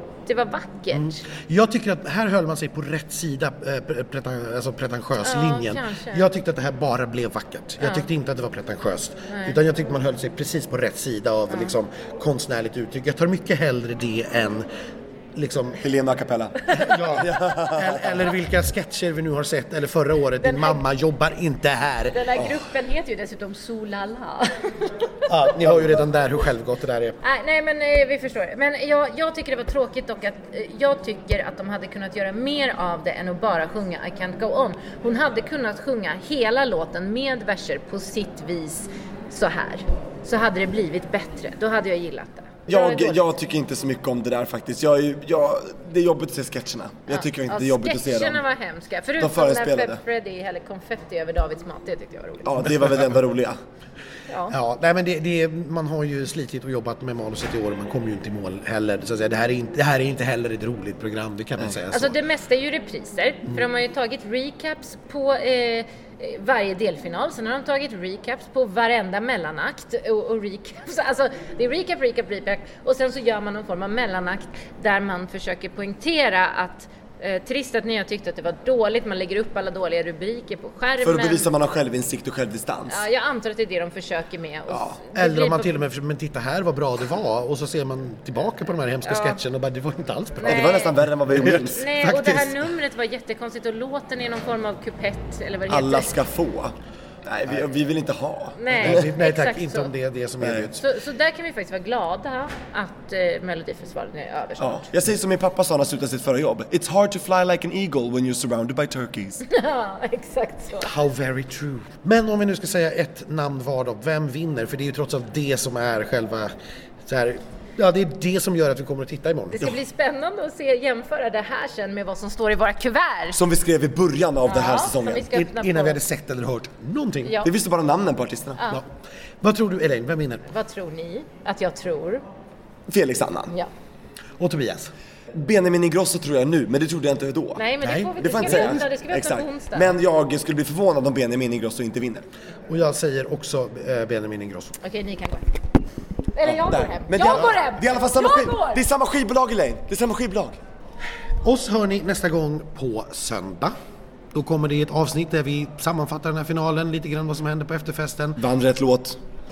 det var vackert. Jag tycker att här höll man sig på rätt sida, eh, pre- pretan- alltså pretentiöslinjen. Ja, kanske. jag tyckte att det här bara blev vackert. Jag tyckte inte att det var pretentiöst. Utan jag tyckte man höll sig precis på rätt sida av liksom, konstnärligt uttryck. Jag tar mycket hellre det än Liksom, Helena a cappella. ja, eller, eller vilka sketcher vi nu har sett, eller förra året, din mamma jobbar inte här. Den här gruppen heter ju dessutom Solala. Ja, ni hör ju redan där hur självgott det där är. Nej, nej men eh, vi förstår. Men jag, jag tycker det var tråkigt och att eh, jag tycker att de hade kunnat göra mer av det än att bara sjunga I can't go on. Hon hade kunnat sjunga hela låten med verser på sitt vis så här. Så hade det blivit bättre. Då hade jag gillat det. Jag, Det var jag tycker inte så mycket om det där faktiskt. Jag, är ju- jag, det är jobbigt att se sketcherna. Jag tycker inte det är jobbigt att se Sketcherna dem. var hemska. Förutom när förespelade. Fred- Freddy hällde konfetti över Davids mat. Det tyckte jag var roligt. Ja, det var väl det enda roliga. Ja, nej men det, det, man har ju slitit och jobbat med manuset i år och man kommer ju inte i mål heller. Så att säga. Det, här är inte, det här är inte heller ett roligt program, det kan man säga. Alltså så. Mm. det mesta är ju repriser, för de har ju tagit recaps på eh, eh, varje delfinal, sen har de tagit recaps på varenda mellanakt och, och recaps, alltså det är recap, recap, recap och sen så gör man någon form av mellanakt där man försöker poängtera att eh, trist att ni har tyckt att det var dåligt, man lägger upp alla dåliga rubriker på skärmen. För då visar man har självinsikt och självdistans. Ja, jag antar att det är det de försöker med. Och s- det Eller blir om man på- till och med men titta här vad bra det var och så ser man tillbaka på de här hemska sketcherna och bara det var inte alls bra. Ja, det var nästan värre än vad vi minns. Nej, och det faktiskt. här numret var jättekonstigt och låten är någon form av kupett eller vad det heter. Alla ska få. Nej, vi, vi vill inte ha. Nej, Nej, vi- Nej tack, exakt inte så. om det är det som erbjuds. Så, så där kan vi faktiskt vara glada att eh, Melodifestivalen är över Ja. snart. Jag säger som min pappa sa när han slutade sitt förra jobb. It's hard to fly like an eagle when you're surrounded by turkeys. Ja, exakt så. How very true. Men om vi nu ska säga ett namn var då, vem vinner? För det är ju trots allt det som är själva så här, ja det är det som gör att vi kommer att titta imorgon. Det ska bli spännande att se, jämföra det här sen med vad som står i våra kuvert. Som vi skrev i början av den här Ja, säsongen. som vi ska In, öppna innan på. vi hade sett eller hört någonting. Ja. Vi visste bara namnen på artisterna. Ja. Vad tror du Elaine, vem vinner? Vad tror ni att jag tror? Felix Annan. Ja. Och Tobias? Benjamin Ingrosso tror jag nu, men det trodde jag inte då. Nej, men Nej, det får vi Det får jag det inte ska vi säga. öppna, det ska vi öppna på onsdag. Men jag skulle bli förvånad om Benjamin Ingrosso inte vinner. Och jag säger också eh, Benjamin Ingrosso. Okej, ni kan gå hem. Eller jag går Där. hem. Men det, jag är- går hem! Det är i alla fall samma, jag skiv, går! det är samma skivbolag Elaine. Det är samma skivbolag. Oss hör ni nästa gång på söndag. Då kommer det ett avsnitt där vi sammanfattar den här finalen, lite grann vad som händer på efterfesten. Vann rätt låt.